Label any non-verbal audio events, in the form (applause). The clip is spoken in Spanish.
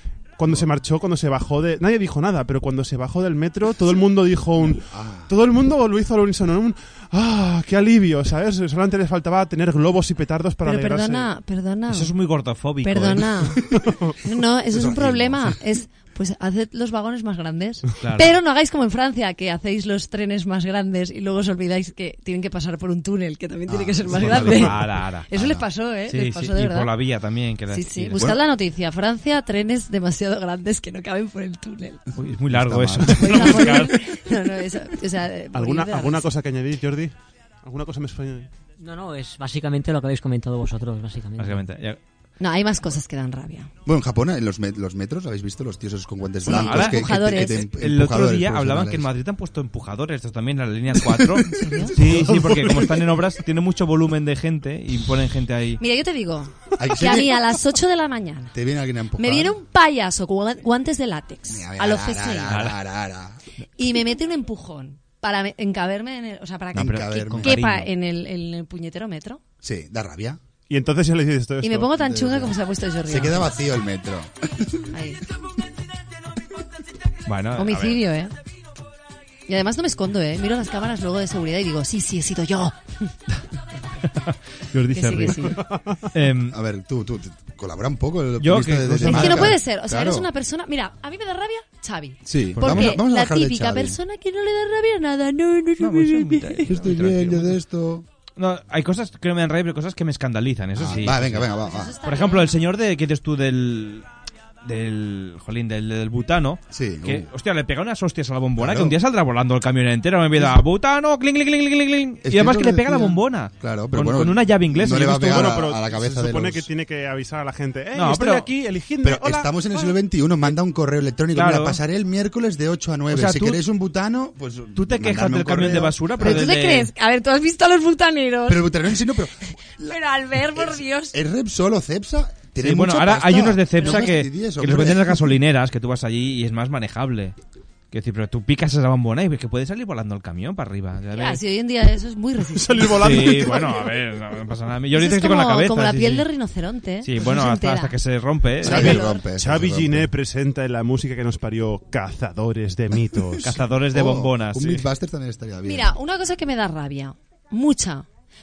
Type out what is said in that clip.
cuando se marchó, cuando se bajó de... Nadie dijo nada, pero cuando se bajó del metro todo el mundo dijo un... Todo el mundo lo hizo al unísono, un... ¡Ah, qué alivio! ¿Sabes? Solamente les faltaba tener globos y petardos para Pero alegrarse. perdona, perdona. Eso es muy ¿eh? gordofóbico. (laughs) Perdona. (laughs) No, eso ¿eh? Es es un racismo. problema. Es, pues haced los vagones más grandes. Claro. Pero no hagáis como en Francia, que hacéis los trenes más grandes y luego os olvidáis que tienen que pasar por un túnel, que también tiene Ah, que ser más grande. Ara, ara, Eso ara. les pasó, ¿eh? Sí, les sí, pasó de y verdad. por la vía también. Que Sí, sí. Buscad la noticia. Francia, trenes demasiado grandes que no caben por el túnel. Uy, es muy largo eso. (laughs) (laughs) Vais a morir. No, no, eso, o sea, eh, morir ¿Alguna, de la ¿alguna risa. cosa que añadir, Jordi? ¿Alguna cosa me extraña? No, no, es básicamente lo que habéis comentado vosotros, básicamente. Básicamente, ya- No, hay más cosas que dan rabia. Bueno, en Japón, en los, met- los metros, ¿habéis visto los tíos esos con guantes Sí, blancos? ahora- que- que, te- que te- el otro empujadores día hablaban que en profesionales? Madrid han puesto empujadores, estos también en la línea (laughs) 4. sí, sí, porque como están en obras, tiene mucho volumen de gente y ponen gente ahí. Mira, yo te digo Ay, sí. que a mí a las 8 de la mañana Te viene alguien a empujar. Me viene un payaso con gua- guantes de látex Mira, mira, a los ara, ara, CSI ara, ara, ara. y me mete un empujón para me- encaberme en el, o sea, para que, No, pero que encaberme. quepa Con en el, en el puñetero metro. Sí, da rabia. Y entonces yo le dice esto, Y me esto. pongo tan chunga como se ha puesto Jordi. Se queda vacío el metro. Ahí. Bueno, a ver. Homicidio, ¿eh? Y además no me escondo, ¿eh? Miro las cámaras luego de seguridad y digo, sí, sí, he sido yo. (laughs) Jordi Que sí, que Sarri. (laughs) sí. Em, A ver, tú, tú, tú, colabora un poco. El Yo punto que- de- de- Es de que Es marca. que no puede ser. O sea, Claro. (laughs) eres una persona. Mira, a mí me da rabia Xavi. Sí. pues Porque Vamos a- vamos a la bajar de típica Xavi. persona que no le da rabia nada. No, no, no. Vamos, no, no. Yo estoy bien, yo de esto. No, hay cosas que no me dan rabia, pero cosas que me escandalizan, eso Ah, sí. va, eso venga, sí. venga, va, va. Eso Por ejemplo, el señor de que dices tú del del jolín del, del butano sí, que uh. hostia le pega unas hostias a la bombona Claro. que un día saldrá volando el camión entero me vida butano cling cling cling cling cling Es y además lo que le pega la decía. bombona Claro, pero con, bueno, con una llave inglesa No yo le he va a visto- pegar bueno, a, pero a la cabeza se de supone los... que tiene que avisar a la gente. Eh, No, estoy pero- aquí, eligidme. Pero hola". estamos en el siglo XXI, manda un correo electrónico. Claro. Mira, pasaré el miércoles de 8 a 9. O sea, si tú- queréis un butano, pues. tú te mandarme quejas un del camión correo. de basura pero, Pero tú te del de- crees. A ver, tú has visto a los butaneros. Pero el butano en sí no, pero. Pero al ver, por Dios. ¿Es Repsol o Cepsa? Sí, Tienen bueno, mucha ahora pasta. hay unos de No Cepsa que, fastidies, que los hombre. venden en las gasolineras, que tú vas allí y es más manejable. Quiero decir, pero tú picas esa bombona y ves que puede salir volando el camión para arriba. Ya Mira, ves. si hoy en día eso es muy resistente. Sí, bueno, a ver, no, no pasa nada. Yo Eso ahorita es estoy con la como- cabeza. como la sí, piel sí. de rinoceronte, Sí, pues bueno, no se hasta, entera. hasta que se rompe. ¿eh? Xavi Sí. Lo rompe, ¿eh? Xavi Giné presenta la música que nos parió Cazadores de (laughs) mitos. Cazadores Oh, Un Mythbuster también estaría bien. Mira, una cosa que me da rabia, mucha.